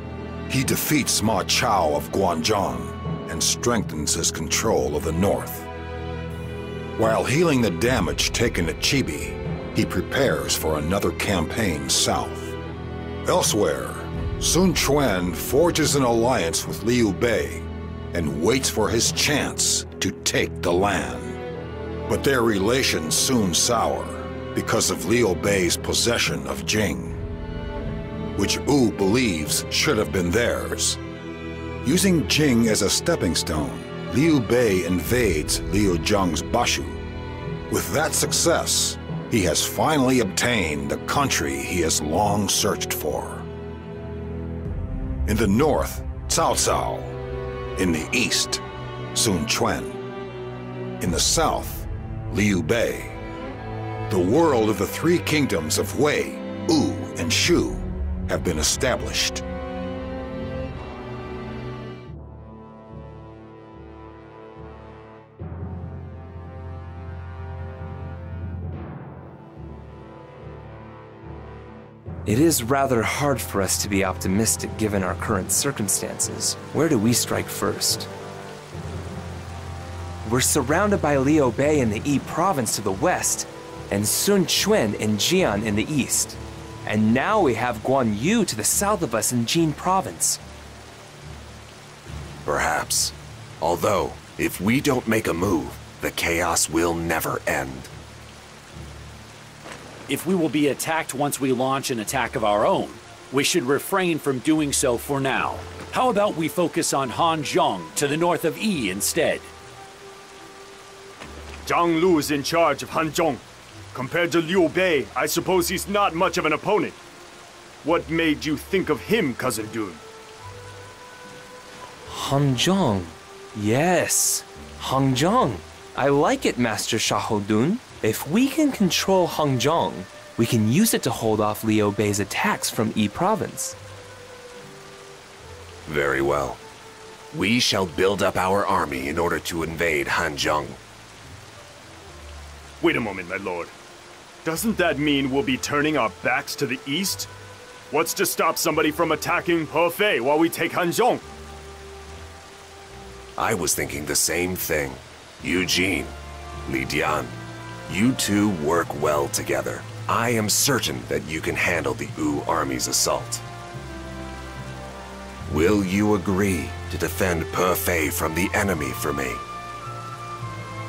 He defeats Ma Chao of Guanzhong and strengthens his control of the north. While healing the damage taken at Chibi, he prepares for another campaign south. Elsewhere, Sun Quan forges an alliance with Liu Bei and waits for his chance to take the land. But their relations soon sour because of Liu Bei's possession of Jing, which Wu believes should have been theirs. Using Jing as a stepping stone, Liu Bei invades Liu Zhang's Bashu. With that success, he has finally obtained the country he has long searched for. In the north, Cao Cao. In the east, Sun Quan. In the south, Liu Bei. The world of the three kingdoms of Wei, Wu, and Shu have been established. It is rather hard for us to be optimistic given our current circumstances. Where do we strike first? We're surrounded by Liu Bei in the Yi province to the west, and Sun Quan and Jian in the east. And now we have Guan Yu to the south of us in Jing province. Perhaps. Although, if we don't make a move, the chaos will never end. If we will be attacked once we launch an attack of our own, we should refrain from doing so for now. How about we focus on Hanzhong to the north of Yi instead? Zhang Lu is in charge of Hanzhong. Compared to Liu Bei, I suppose he's not much of an opponent. What made you think of him, Cousin Dun? Hanzhong. Yes, Hanzhong. I like it, Master Xiahou Dun. If we can control Hanzhong, we can use it to hold off Liu Bei's attacks from Yi province. Very well. We shall build up our army in order to invade Hanzhong. Wait a moment, my lord. Doesn't that mean we'll be turning our backs to the east? What's to stop somebody from attacking Hefei while we take Hanzhong? I was thinking the same thing. Yue Jin, Li Dian, you two work well together. I am certain that you can handle the Wu army's assault. Will you agree to defend Hefei from the enemy for me?